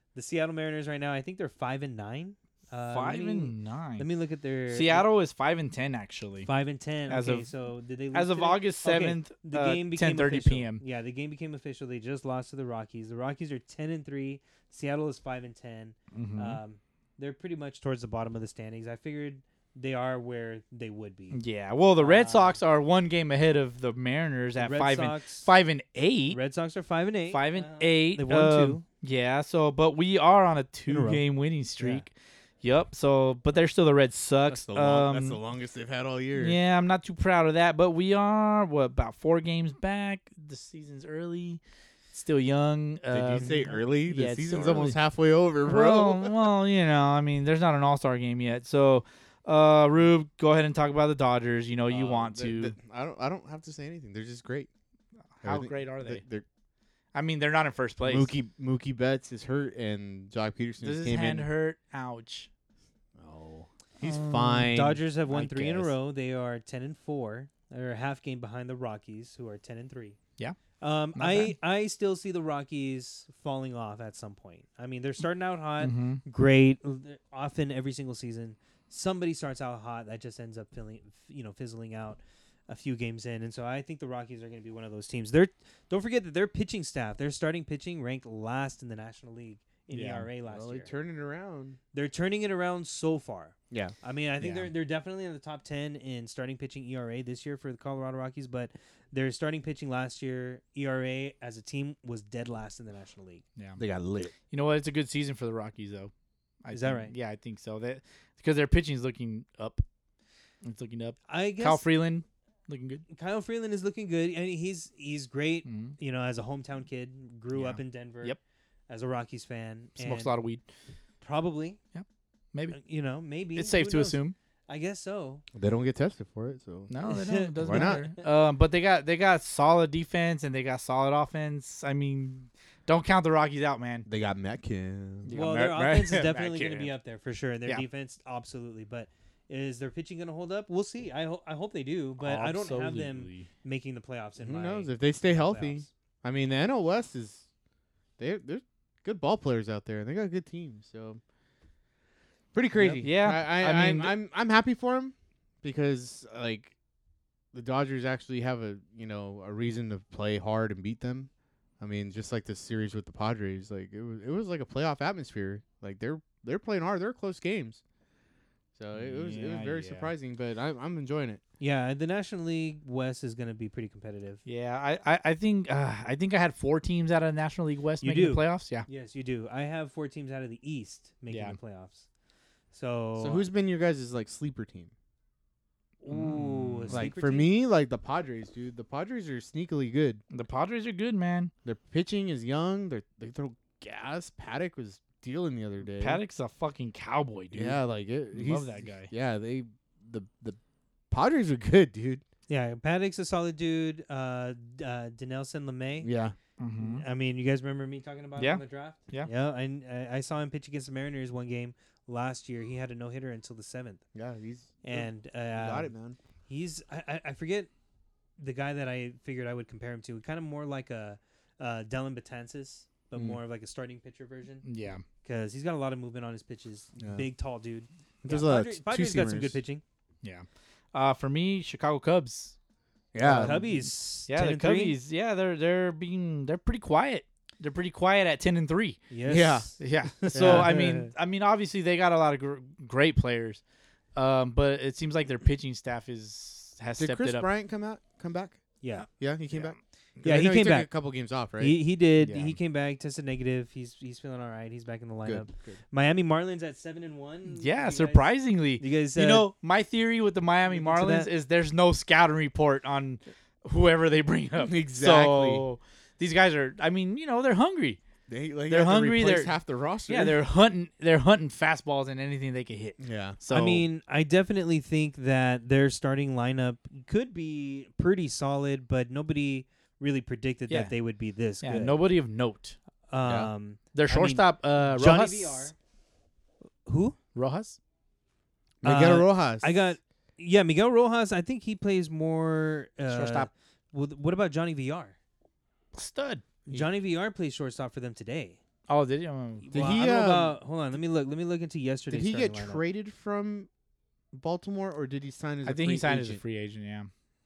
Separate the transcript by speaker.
Speaker 1: The Seattle Mariners right now, I think they're five and nine. Uh, let
Speaker 2: Five
Speaker 1: me-
Speaker 2: and nine.
Speaker 1: Let me look at their
Speaker 2: Seattle is five and ten actually.
Speaker 1: Five and ten.
Speaker 2: As
Speaker 1: okay,
Speaker 2: of-
Speaker 1: so did they lose
Speaker 2: As of
Speaker 1: today?
Speaker 2: August
Speaker 1: Okay,
Speaker 2: seventh, uh,
Speaker 1: the game became
Speaker 2: ten thirty
Speaker 1: official.
Speaker 2: p.m.
Speaker 1: Yeah, the game became official. They just lost to the Rockies. The Rockies are ten and three. Seattle is five and 10
Speaker 2: Mm-hmm.
Speaker 1: Um, they're pretty much towards the bottom of the standings. I figured they are where they would be.
Speaker 2: yeah, well, the Red
Speaker 1: uh,
Speaker 2: Sox are one game ahead of the Mariners at
Speaker 1: Red
Speaker 2: five and
Speaker 1: Sox,
Speaker 2: five and eight.
Speaker 1: Red Sox are five and eight.
Speaker 2: Five and
Speaker 1: Uh,
Speaker 2: eight.
Speaker 1: They won
Speaker 2: um,
Speaker 1: two.
Speaker 2: Yeah, so but we are on a
Speaker 1: row.
Speaker 2: two-game winning streak. Yep. So, but they're still the Red Sox.
Speaker 3: That's the, long,
Speaker 2: Um,
Speaker 3: that's the longest they've had all year.
Speaker 2: Yeah, I'm not too proud of that, but we are what about four games back? The season's early, still young.
Speaker 3: Did
Speaker 2: um,
Speaker 3: you say early? The
Speaker 2: yeah, it's
Speaker 3: season's
Speaker 2: early.
Speaker 3: almost halfway over, bro.
Speaker 2: Well, well, you know, I mean, there's not an All Star game yet, so uh, Rube, go ahead and talk about the Dodgers. You know, you
Speaker 3: Uh,
Speaker 2: want
Speaker 3: th-
Speaker 2: to.
Speaker 3: th- I don't. I don't have to say anything. They're just great.
Speaker 2: How
Speaker 3: Everything-
Speaker 2: great are
Speaker 3: th-
Speaker 2: they?
Speaker 3: They're
Speaker 2: I mean, they're not in first place.
Speaker 3: Mookie Mookie Betts is hurt, and Jock Peterson
Speaker 2: Does
Speaker 3: just
Speaker 2: his
Speaker 3: came
Speaker 2: hand
Speaker 3: in.
Speaker 2: hurt? Ouch.
Speaker 3: Oh, he's
Speaker 2: Um,
Speaker 3: fine.
Speaker 1: Dodgers have won
Speaker 3: I
Speaker 1: three in a
Speaker 3: guess.
Speaker 1: row. They are ten and four. They're a half game behind the Rockies, who are ten and three.
Speaker 2: Yeah.
Speaker 1: Um,
Speaker 2: Not
Speaker 1: I I still see the Rockies falling off at some point. I mean, they're starting out hot,
Speaker 3: Mm-hmm.
Speaker 2: Mhm.
Speaker 1: great. uh, Often every single season, somebody starts out hot that just ends up filling, you know, fizzling out a few games in. And so I think the Rockies are going to be one of those teams. They're don't forget that their pitching staff, their starting pitching, ranked last in the National League in
Speaker 2: Yeah.
Speaker 1: ERA last
Speaker 3: Well,
Speaker 1: year.
Speaker 3: they're turning around.
Speaker 1: they're turning it around so far.
Speaker 3: Yeah,
Speaker 1: I mean, I think
Speaker 2: Yeah.
Speaker 1: they're they're definitely in the top ten in starting pitching ERA this year for the Colorado Rockies, but their starting pitching last year ERA as a team was dead last in the National League.
Speaker 3: they got lit.
Speaker 2: You know what? It's a good season for the Rockies, though. I
Speaker 1: Is that
Speaker 2: think-
Speaker 1: right?
Speaker 2: Yeah, I think so. That because their pitching's looking up. It's looking up.
Speaker 1: I guess
Speaker 2: Kyle
Speaker 1: Kyle,
Speaker 2: Freeland looking good.
Speaker 1: Freeland is looking good, and he's he's great.
Speaker 2: Mm-hmm.
Speaker 1: You know, as a hometown kid, grew up in Denver.
Speaker 2: Yep.
Speaker 1: As a Rockies fan,
Speaker 2: Smokes
Speaker 1: and
Speaker 2: a lot of weed.
Speaker 1: Probably,
Speaker 2: Maybe
Speaker 1: uh, you know, maybe
Speaker 2: it's safe
Speaker 1: who
Speaker 2: to
Speaker 1: knows?
Speaker 2: assume.
Speaker 1: I guess so.
Speaker 3: They don't get tested for it, so
Speaker 2: No, they don't. It doesn't
Speaker 3: Why not?
Speaker 2: matter. Um, but they got they got solid defense and they got solid offense. I mean, Don't count the Rockies out, man.
Speaker 4: They got Metcalf.
Speaker 2: You got
Speaker 1: Well,
Speaker 2: Mer-
Speaker 1: their
Speaker 2: Mer-
Speaker 1: offense is
Speaker 2: Matt
Speaker 1: definitely going to
Speaker 2: Kemp.
Speaker 1: be up there for sure. Their
Speaker 2: Yeah.
Speaker 1: defense, absolutely. But is their pitching going to hold up? We'll see. I hope. I hope they do. But I don't have them
Speaker 3: Absolutely.
Speaker 1: making the playoffs. In
Speaker 3: Who
Speaker 1: my
Speaker 3: knows if they stay healthy?
Speaker 1: playoffs.
Speaker 3: I mean, the NL West is they they're good ball players out there, and they got good teams. So pretty crazy.
Speaker 2: Yeah,
Speaker 3: I, I,
Speaker 2: I
Speaker 3: I
Speaker 2: mean,
Speaker 3: am
Speaker 2: th-
Speaker 3: I'm I'm happy for them because like the Dodgers actually have a you know a reason to play hard and beat them. I mean, just like this series with the Padres, like it was it was like a playoff atmosphere. Like they're they're playing hard. They're close games. So it, was it was
Speaker 2: Yeah,
Speaker 3: very
Speaker 2: yeah.
Speaker 3: surprising, but I'm I'm enjoying it.
Speaker 1: Yeah, the National League West is going to be pretty competitive.
Speaker 2: Yeah, I, I, I think uh, I think I had four teams out of the National League West
Speaker 1: You
Speaker 2: making
Speaker 1: do.
Speaker 2: the playoffs. Yeah.
Speaker 1: Yes, you do. I have four teams out of the East making
Speaker 2: Yeah.
Speaker 1: the playoffs. So,
Speaker 3: So who's been your guys' like sleeper team?
Speaker 1: ooh, a
Speaker 3: Like
Speaker 1: sleeper
Speaker 3: for
Speaker 1: team?
Speaker 3: me, like the Padres, dude. The Padres are sneakily good.
Speaker 2: The Padres are good, man.
Speaker 3: Their pitching is young. They they throw gas. Paddock was dealing the other day.
Speaker 2: Paddock's a fucking cowboy, dude.
Speaker 3: yeah, like it,
Speaker 2: Love
Speaker 3: he's-
Speaker 2: that guy.
Speaker 3: Yeah, they the the Padres are good, dude.
Speaker 1: Yeah, Paddock's a solid dude. Uh, d- uh Denelson LeMay.
Speaker 3: Yeah, Mm-hmm.
Speaker 2: Mhm.
Speaker 1: I mean, you guys remember me talking about
Speaker 2: Yeah.
Speaker 1: him in the draft?
Speaker 2: Yeah.
Speaker 1: Yeah, and I, I saw him pitch against the Mariners one game last year. He had a no hitter until the seventh,
Speaker 3: yeah, he's
Speaker 1: and uh,
Speaker 3: he got it, man.
Speaker 1: he's I, I- I forget the guy that I figured I would compare him to. Kind of more like a uh, Dylan Betances, but
Speaker 3: Mm.
Speaker 1: more of like a starting pitcher version
Speaker 2: Yeah.
Speaker 1: because he's got a lot of movement on his pitches.
Speaker 3: Yeah.
Speaker 1: Big, tall dude.
Speaker 3: There's
Speaker 1: yeah,
Speaker 3: a lot of
Speaker 1: Padre-
Speaker 3: two
Speaker 1: Padres got some
Speaker 3: seamers.
Speaker 1: good pitching.
Speaker 2: Uh, for me, Chicago Cubs.
Speaker 1: uh,
Speaker 3: Yeah,
Speaker 1: Cubbies.
Speaker 2: Yeah,
Speaker 1: 10
Speaker 2: the
Speaker 1: and three.
Speaker 2: Cubbies. Yeah, they're they're being they're pretty quiet. They're pretty quiet at ten and three.
Speaker 1: Yes.
Speaker 2: Yeah. So I mean, I mean, obviously they got a lot of gr- great players, um, but it seems like their pitching staff is has
Speaker 3: Did
Speaker 2: stepped
Speaker 3: Chris
Speaker 2: it up.
Speaker 3: Bryant come out? Come back?
Speaker 1: Yeah.
Speaker 3: Yeah, he came
Speaker 2: Yeah.
Speaker 3: back. 'Cause
Speaker 1: Yeah,
Speaker 3: I
Speaker 1: he
Speaker 3: know
Speaker 1: came
Speaker 3: took
Speaker 1: back.
Speaker 3: A couple games off, right?
Speaker 1: He he did.
Speaker 3: Yeah.
Speaker 1: He came back, tested negative. He's he's feeling all right. He's back in the lineup.
Speaker 3: good. good.
Speaker 1: Miami Marlins at seven and one. You
Speaker 2: yeah,
Speaker 1: guys-
Speaker 2: surprisingly.
Speaker 1: You guys, uh,
Speaker 2: you know, my theory with the Miami
Speaker 1: look into
Speaker 2: Marlins
Speaker 1: that?
Speaker 2: is there's no scouting report on whoever they bring up.
Speaker 3: Exactly.
Speaker 2: So these guys are. I mean, you know, they're hungry.
Speaker 3: They, like,
Speaker 2: They're
Speaker 3: had to
Speaker 2: hungry,
Speaker 3: replace
Speaker 2: they're-
Speaker 3: half the roster.
Speaker 2: Yeah, they're hunting. They're hunting fastballs and anything they can hit.
Speaker 3: yeah.
Speaker 2: So
Speaker 1: I mean, I definitely think that their starting lineup could be pretty solid, but nobody really predicted
Speaker 2: Yeah.
Speaker 1: that they would be this
Speaker 2: yeah,
Speaker 1: good.
Speaker 2: nobody of note.
Speaker 1: Um,
Speaker 2: Their
Speaker 1: mean,
Speaker 2: shortstop, uh,
Speaker 1: Johnny
Speaker 2: Rojas.
Speaker 1: VR. Who?
Speaker 2: Rojas.
Speaker 3: Miguel
Speaker 1: Uh,
Speaker 3: Rojas.
Speaker 1: I got. Yeah, Miguel Rojas. I think he plays more. Uh,
Speaker 2: Shortstop.
Speaker 1: Well, what about Johnny VR?
Speaker 2: Stud.
Speaker 1: Johnny VR plays shortstop for them today.
Speaker 2: Oh, did you? um,
Speaker 3: Did
Speaker 1: Well,
Speaker 3: he,
Speaker 1: I don't know
Speaker 3: um,
Speaker 1: about- hold on. Let me look. Let me look into yesterday.
Speaker 3: Did he get traded from Baltimore, or did he sign as? a
Speaker 2: I think he
Speaker 3: free
Speaker 2: signed as a
Speaker 3: agent?
Speaker 2: free agent. Yeah.